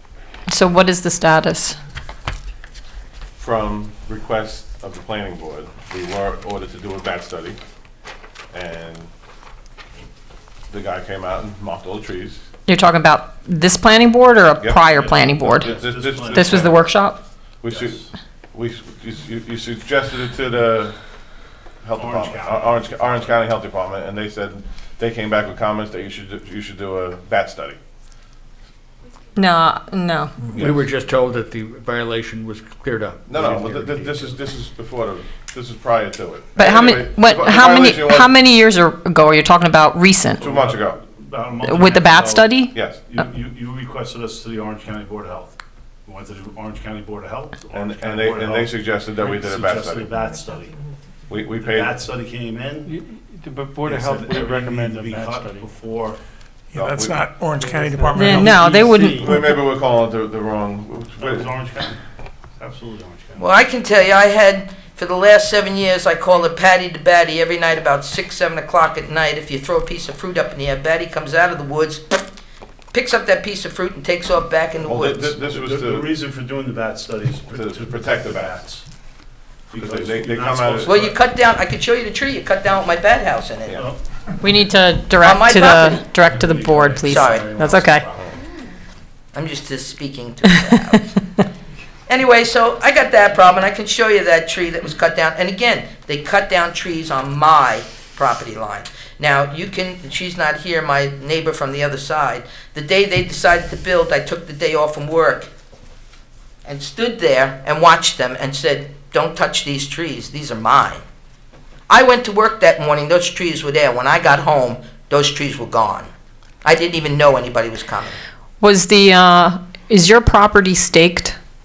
So what is the status? From request of the planning board, we were ordered to do a bat study. And the guy came out and mocked all the trees. You're talking about this planning board or a Yep. prior planning This- board? this- this- This was the workshop? We su- we, su- you su- you suggested it to the health department, Or- Orange, Orange County Health Department, and they said, they came back with comments that you should, do- you should do a bat study. No, no. We were just told that the violation was cleared up. No, no, but th- th- this is, this is before the, this is prior to it. But how many, Anyway, what, the vi- how many, violation was how many years are- ago are you talking about recent? Two months ago, About a month and With the a bat half ago, study? yes. You, you- you requested us to the Orange County Board of Health. We went to the Orange County Board of Health. And, Orange County and they, Board of and they Health suggested that we did a bat suggested study. a bat study. We, we The paid, bat study came in. But Board of They Health said would everything recommend to a be batch cut study. Before. No, Yeah, that's we- not Orange County Yeah, Department of Health. no, they wouldn't- Wait, maybe we're calling it the, the wrong, That was wait, Orange County. Absolutely Orange County. Well, I can tell you, I had, for the last seven years, I call it Patty the Batty every night about six, seven o'clock at night. If you throw a piece of fruit up in the air, Batty comes out of the woods, picks up that piece of fruit and takes off back in the well, thi- thi- woods. this The, was the to, reason for doing the bat study is pr- to- to protect the bats. Because They- they- they you're not come out of- supposed to- Well, you cut down, I could show you the tree you cut down with my bat house in it. Yeah. Oh, We need to On my direct to the, property. direct to the board, please. Sorry. That's okay. I'm just just speaking to the crowd. Anyway, so I got that problem, and I can show you that tree that was cut down. And again, they cut down trees on my property line. Now, you can, she's not here, my neighbor from the other side. The day they decided to build, I took the day off from work and stood there and watched them and said, "Don't touch these trees. These are mine." I went to work that morning, those trees were there. When I got home, those trees were gone. I didn't even know anybody was coming. Was the, uh, is your property staked?